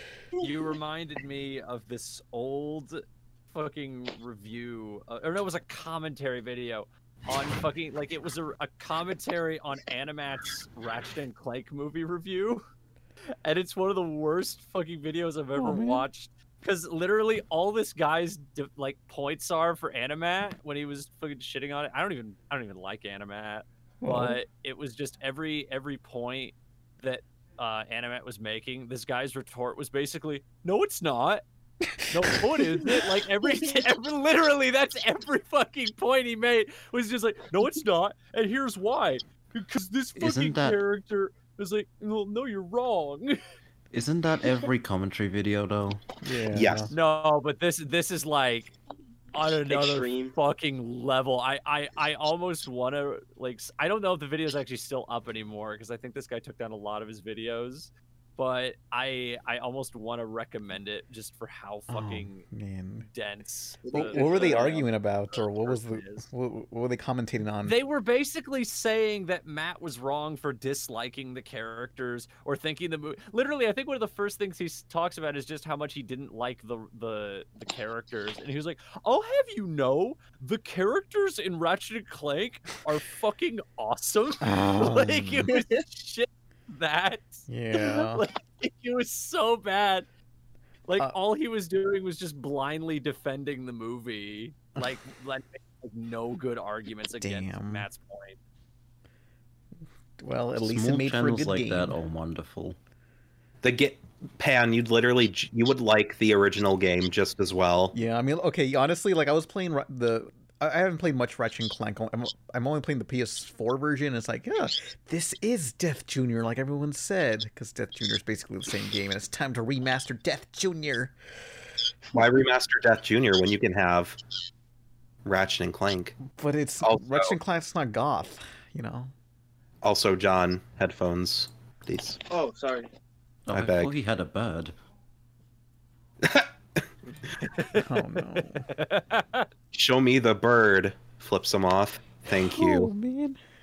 you reminded me of this old fucking review uh, or no it was a commentary video on fucking like it was a, a commentary on animat's ratchet and clank movie review and it's one of the worst fucking videos i've Oh, ever watched because literally all this guy's d- like points are for animat when he was fucking shitting on it i don't even i don't even like animat but it was just every every point that uh, Animat was making. This guy's retort was basically, "No, it's not. No, what is it? Like every, every literally, that's every fucking point he made was just like, "No, it's not," and here's why: because this Isn't fucking that- character is like, "Well, no, you're wrong." Isn't that every commentary video though? Yeah. Yes. No, but this this is like on another Extreme. fucking level. I I I almost want to like s- I don't know if the video's actually still up anymore because I think this guy took down a lot of his videos, but I I almost want to recommend it just for how fucking Man. dense. What, the- what were they the- arguing about, or what was the It is. what, what were they commentating on? They were basically saying that Matt was wrong for disliking the characters or thinking the movie. Literally, I think one of the first things he s- talks about is just how much he didn't like the the the characters, and he was like, "I'll have you know, the characters in Ratchet and Clank are fucking awesome." like it was shit that yeah. like it was so bad. Like Uh, all he was doing was just blindly defending the movie, like like, like no good arguments against Damn. Matt's point. well, at least Small it made for a channels good like game. that are wonderful. The get pan, you'd literally j- you would like the original game just as well. Yeah, I mean, okay, honestly, like I was playing Ra- the. I I haven't played much Ratchet and Clank. I'm, I'm only playing the PS4 version. it's like, yeah, this is Death Junior, like everyone said, because Death Junior is basically the same game, and it's time to remaster Death Junior. Why remaster Death Junior when you can have Ratchet and Clank? But it's Also- Ratchet and Clank's not goth, you know. Also, John headphones. These. Oh, sorry. Oh, I I, beg. thought he had a bird. Oh no. Show me the bird. Flips them off. Thank Oh you. man.